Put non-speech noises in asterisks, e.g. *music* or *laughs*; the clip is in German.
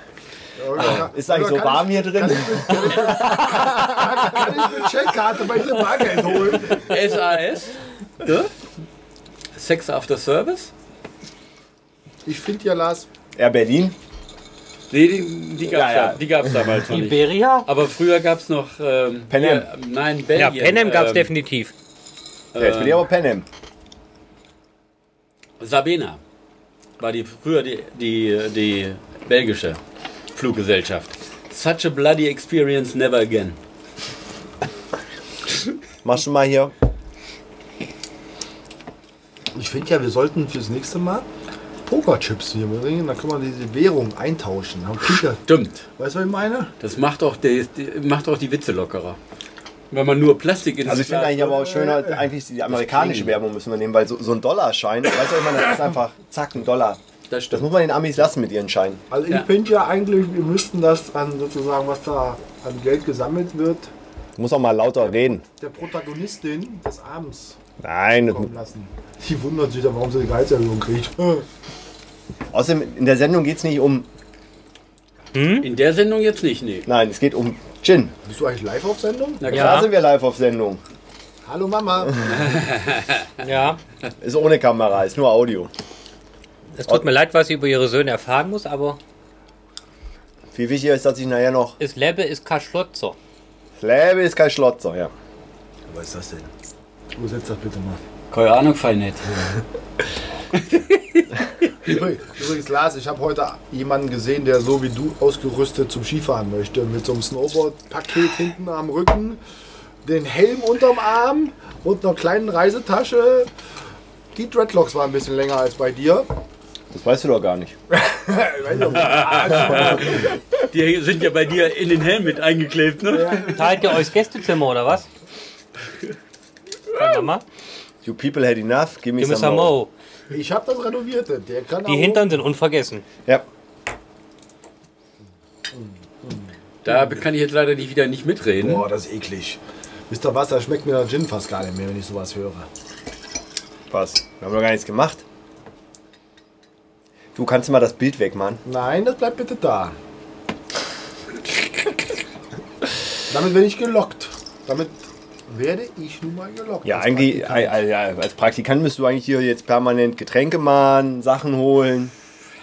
Oder- Ist eigentlich so oder warm hier drin? Kann ich eine Checkkarte bei dir Bargeld holen? SAS. ne? Sex after service. Ich finde ja, Lars, Air Berlin? Nee, die, die Ja, gab's ja. da- die gab's damals noch nicht. Iberia? Aber früher gab es noch. Ähm, Pan Am. hier, nein, Ja, Belgien. Penem gab es ähm, definitiv. Ja, Äh. jetzt bin ich aber Panem. Sabena war die früher die, die, die belgische Fluggesellschaft. Such a bloody experience never again. Machst du mal hier. ich finde ja, wir sollten fürs nächste Mal Pokerchips hier bringen. Dann kann man diese Währung eintauschen. Dann kriegt er- Stimmt. Weißt du, was ich meine? Das macht auch die, die, macht auch die Witze lockerer. Wenn man nur Plastik ins Also ich finde Glas- eigentlich aber auch schöner, eigentlich die amerikanische Werbung müssen wir nehmen, weil so, so ein Dollarschein, weißt du, ich meine, das ist einfach, zack, ein Dollar. das Das stimmt. muss man den Amis lassen mit ihren Scheinen. Also ich Ja. finde ja eigentlich, wir müssten das an sozusagen, was da an Geld gesammelt wird, Muss auch mal lauter reden. der Protagonistin des Abends Nein, das, kommen lassen. Die wundert sich dann, warum sie eine Gehaltserhöhung kriegt. *laughs* außerdem in der Sendung geht es nicht um. In der Sendung jetzt nicht, nee. Nein, es geht um Gin. Bist du eigentlich live auf Sendung? Na Da Ja. sind wir live auf Sendung. Hallo Mama. Ja, Ist ohne Kamera, ist nur Audio. es tut mir leid, was sie über ihre Söhne erfahren muss, aber Viel wichtiger ist, dass ich nachher noch. es lebe ist kein Schlotzer. Lebe ist kein Schlotzer, ja. *laughs* Was ist das denn? Übersetzt das bitte mal. Keine Ahnung, fein nicht. Übrig- Übrigens, Lars, ich habe heute jemanden gesehen, der so wie du ausgerüstet zum Skifahren möchte. Mit so einem Snowboard-Paket hinten am Rücken, den Helm unterm Arm und einer kleinen Reisetasche. Die Dreadlocks waren ein bisschen länger als bei dir. Das weißt du doch gar nicht. Ich weiß nicht, Die sind ja bei dir in den Helm mit eingeklebt, ne? Teilt ihr euch das Gästezimmer oder was? Von Mama? You people had enough, give me, Give me some some more. more. ich habe das renoviert. Der kann Die auch- Hintern sind unvergessen. Ja. Da kann ich jetzt leider nicht wieder nicht mitreden. Boah, das ist eklig. Wisst ihr was, da schmeckt mir der Gin fast gar nicht mehr, wenn ich sowas höre. Was? Wir haben doch gar nichts gemacht. Du kannst du mal das Bild wegmachen. Nein, das bleibt bitte da. Damit werde ich gelockt. Damit werde ich nun mal gelockt. Ja, Das eigentlich, Praktikant. ei- ei- ja, als Praktikant müsst du eigentlich hier jetzt permanent Getränke machen, Sachen holen.